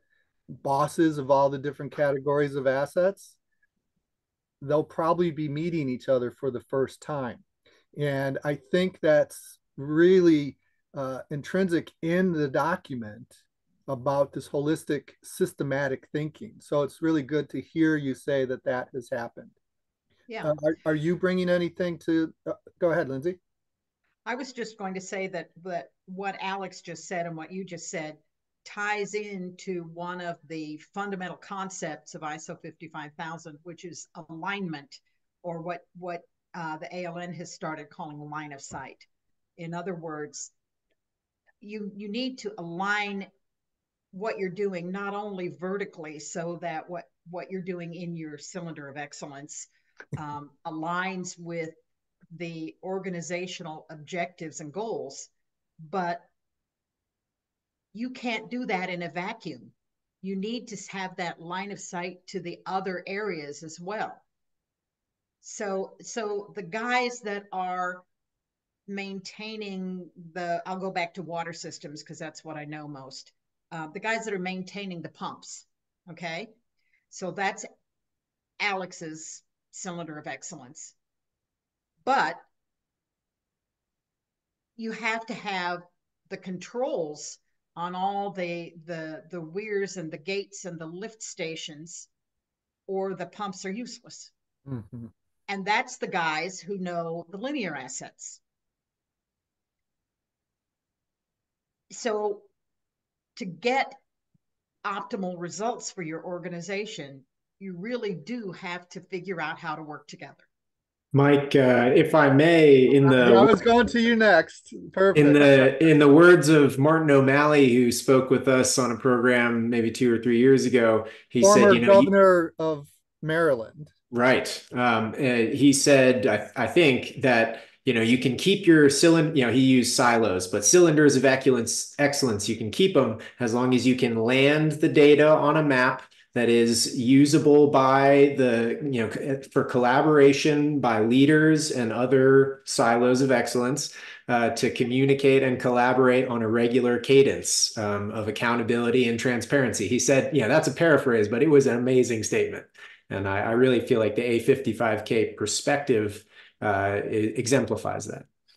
bosses of all the different categories of assets they'll probably be meeting each other for the first time and i think that's really uh, intrinsic in the document about this holistic systematic thinking so it's really good to hear you say that that has happened yeah. Uh, are, are you bringing anything to? Uh, go ahead, Lindsay. I was just going to say that that what Alex just said and what you just said ties into one of the fundamental concepts of ISO 55000, which is alignment, or what what uh, the ALN has started calling line of sight. In other words, you you need to align what you're doing not only vertically so that what what you're doing in your cylinder of excellence um, aligns with the organizational objectives and goals but you can't do that in a vacuum. You need to have that line of sight to the other areas as well. So so the guys that are maintaining the i'll go back to water systems because that's what i know most. Uh, the guys that are maintaining the pumps okay? So that's alex's cylinder of excellence. But you have to have the controls on all the the the weirs and the gates and the lift stations or the pumps are useless. Mm-hmm. and that's the guys who know the linear assets. So to get optimal results for your organization you really do have to figure out how to work together Mike, uh, if I may, in the I was going to you next. Perfect. In the in the words of Martin O'Malley, who spoke with us on a program maybe two or three years ago, he Former said, "You know, governor he, of Maryland." Right. Um, he said, I, I think that you know you can keep your cylinder. You know, he used silos, but cylinders of excellence, excellence, you can keep them as long as you can land the data on a map that is usable by the you know for collaboration by leaders and other silos of excellence uh, to communicate and collaborate on a regular cadence um, of accountability and transparency. He said yeah that's a paraphrase but it was an amazing statement. And i, I really feel like the a55k perspective uh, exemplifies that.